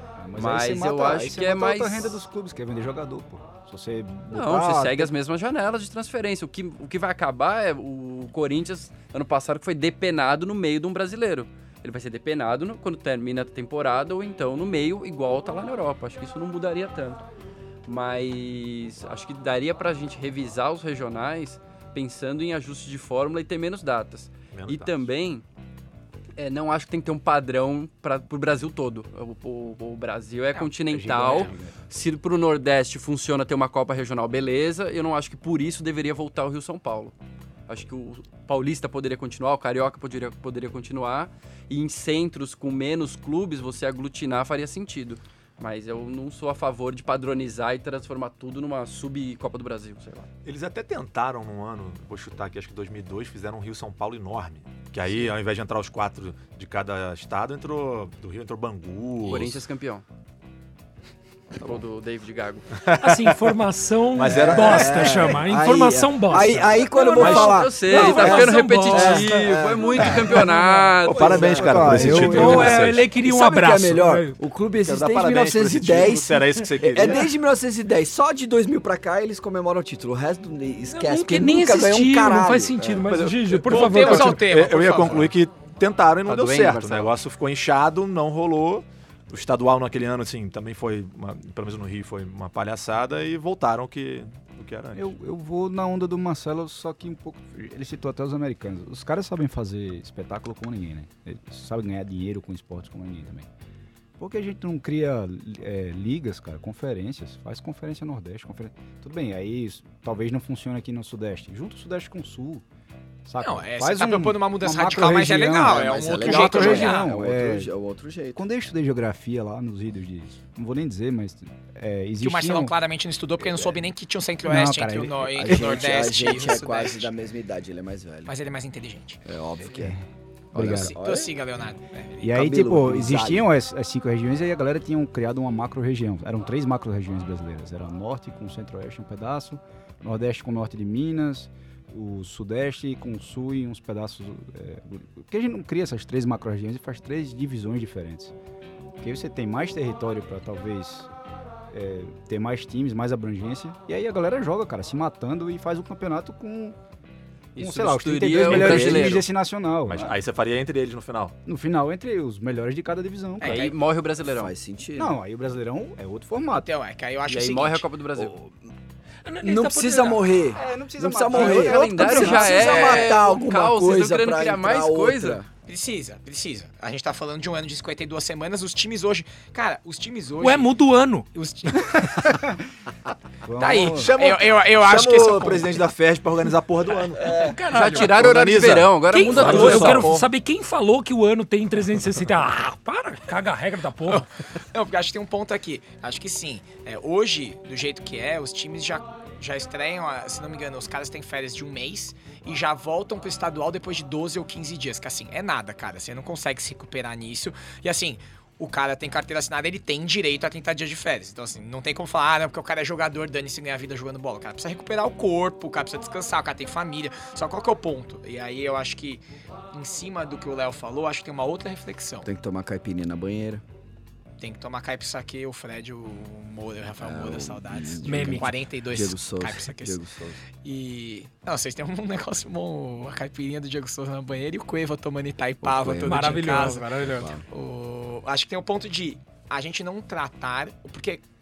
Mas, Mas aí você eu mata, acho aí você que é mata a mais- renda dos clubes, que é vender jogador, pô. Se você Não, botar- você segue as mesmas janelas de transferência. O que, o que vai acabar é o Corinthians, ano passado, que foi depenado no meio de um brasileiro. Ele vai ser depenado no- quando termina a temporada ou então no meio, igual tá lá na Europa. Acho que isso não mudaria tanto. Mas acho que daria pra gente revisar os regionais pensando em ajuste de fórmula e ter menos datas. Menos e dados. também, é, não acho que tem que ter um padrão para o Brasil todo. O, o- o Brasil é continental. gigante, né? Se pro Nordeste funciona ter uma Copa Regional, beleza. Eu não acho que por isso deveria voltar o Rio São Paulo. Acho que o Paulista poderia continuar, o Carioca poderia, poderia continuar. E em centros com menos clubes, você aglutinar faria sentido. Mas eu não sou a favor de padronizar e transformar tudo numa sub-Copa do Brasil, sei lá. Eles até tentaram num ano, vou chutar aqui, acho que 2002, fizeram um Rio São Paulo enorme. Que aí, ao invés de entrar os quatro de cada estado, entrou do Rio entrou Bangu. Corinthians campeão. Ou do David Gago. Assim, informação Mas era- bosta, É, chama. aí- Informação bosta. Aí, aí quando eu vou Mas- falar. Eu sei, Não, tá é, ficando repetitivo, bosta. foi muito campeonato. Pô, parabéns, é. cara, por esse Eu- título. eu- de é, ele queria um abraço. que é melhor? né? O clube existe desde parabéns por esse título, 1910. se era isso que você queria. É desde 1910. Só de 2000 pra cá eles comemoram o título. O resto Não, esquece, nunca, porque nem um existiu, caralho. não faz sentido. É. Mas, eu- Gigi, por favor, Eu, eu ia concluir que tentaram e não Tá deu certo. O negócio ficou inchado, não rolou. O estadual naquele ano, assim, também foi, uma- pelo menos no Rio, foi uma palhaçada e voltaram que, o que era antes. Eu, eu vou na onda do Marcelo, só que um pouco. Ele citou até os americanos. Os caras sabem fazer espetáculo como ninguém, né? Eles sabem ganhar dinheiro com esportes como ninguém também. Por que a gente não cria é, ligas, cara, conferências? Faz conferência Nordeste, conferência. Tudo bem, aí talvez não funcione aqui no Sudeste. Junta o Sudeste com o Sul. Saca? Não, é, Faz você tá um- propondo uma mudança uma radical, mas é legal. né? É um Mas outro legal jeito de também, jogar. É um outro, É. é outro jeito. Quando eu estudei geografia lá nos vídeos de. Não vou nem dizer, mas. É, Que existiam... o Marcelão claramente não estudou, porque não soube nem que tinha um centro-oeste entre o, ele- no- A entre o a Nordeste gente e o é quase da mesma idade, ele é mais velho. Mas ele é mais inteligente. É óbvio que é. É. Obrigado. olha. siga, Leonardo. É. E aí, Cabelo tipo, existiam as, as cinco regiões e aí a galera tinha criado uma macro-região. Eram três macro-regiões brasileiras. Era o norte com o centro-oeste um pedaço, o nordeste com o norte de Minas, o sudeste com o sul e uns pedaços... É, por que a gente não cria essas três macro-regiões e faz três divisões diferentes? Porque aí você tem mais território para talvez é, ter mais times, mais abrangência. E aí a galera joga, cara, se matando e faz o campeonato com... com, sei lá, os substituiria 32 o melhores times brasileiro. desse nacional. Mas aí você faria entre eles no final. No final, entre os melhores de cada divisão. É, cara. E aí morre o Brasileirão. Faz sentido. Não, aí o Brasileirão é outro formato. Então, é que aí eu acho E o aí seguinte, morre a Copa do Brasil. Ele Não tá precisa morrer. É, não Não precisa morrer. O outro calendário campeonato. já precisa é matar um alguma caos, vocês coisa estão querendo pra criar mais outra. coisa? Precisa, precisa. A gente tá falando de um ano de 52 semanas, os times hoje... Cara, os times hoje... Ué, muda o ano. os ti- Tá aí. Chama- eu eu, eu acho que esse é o presidente da FED pra organizar a porra do ano. Já tiraram o horário de verão, agora Quem muda tudo. Eu quero porra. saber quem falou que o ano tem 360. Ah, para, caga a regra da porra. Não, porque acho que tem um ponto aqui. Acho que sim. É, hoje, do jeito que é, os times já, já estreiam, ah, se não me engano, os caras têm férias de um mês e já voltam pro estadual depois de 12 ou 15 dias. Que assim, é nada, cara. Você não consegue se recuperar nisso. E assim. O cara tem carteira assinada, ele tem direito a 30 dias de férias. Então, assim, não tem como falar, ah, não, porque o cara é jogador, dane-se ganhar vida jogando bola. O cara precisa recuperar o corpo, o cara precisa descansar, o cara tem família. Só qual que é o ponto? E aí eu acho que, em cima do que o Léo falou, acho que tem uma outra reflexão. Tem que tomar caipirinha na banheira. Tem que tomar caipo saque, o Fred, o Moura, o Rafael É, Moura, o- saudades. Meme. 42 Diego Souza. Diego Souza. E. Não, vocês têm um negócio bom, a caipirinha do Diego Souza na banheira e o Cueva tomando Itaipava todo Cueva. dia em Maravilhoso, casa. maravilhoso. O- Acho que tem o ponto de a gente não tratar. Porque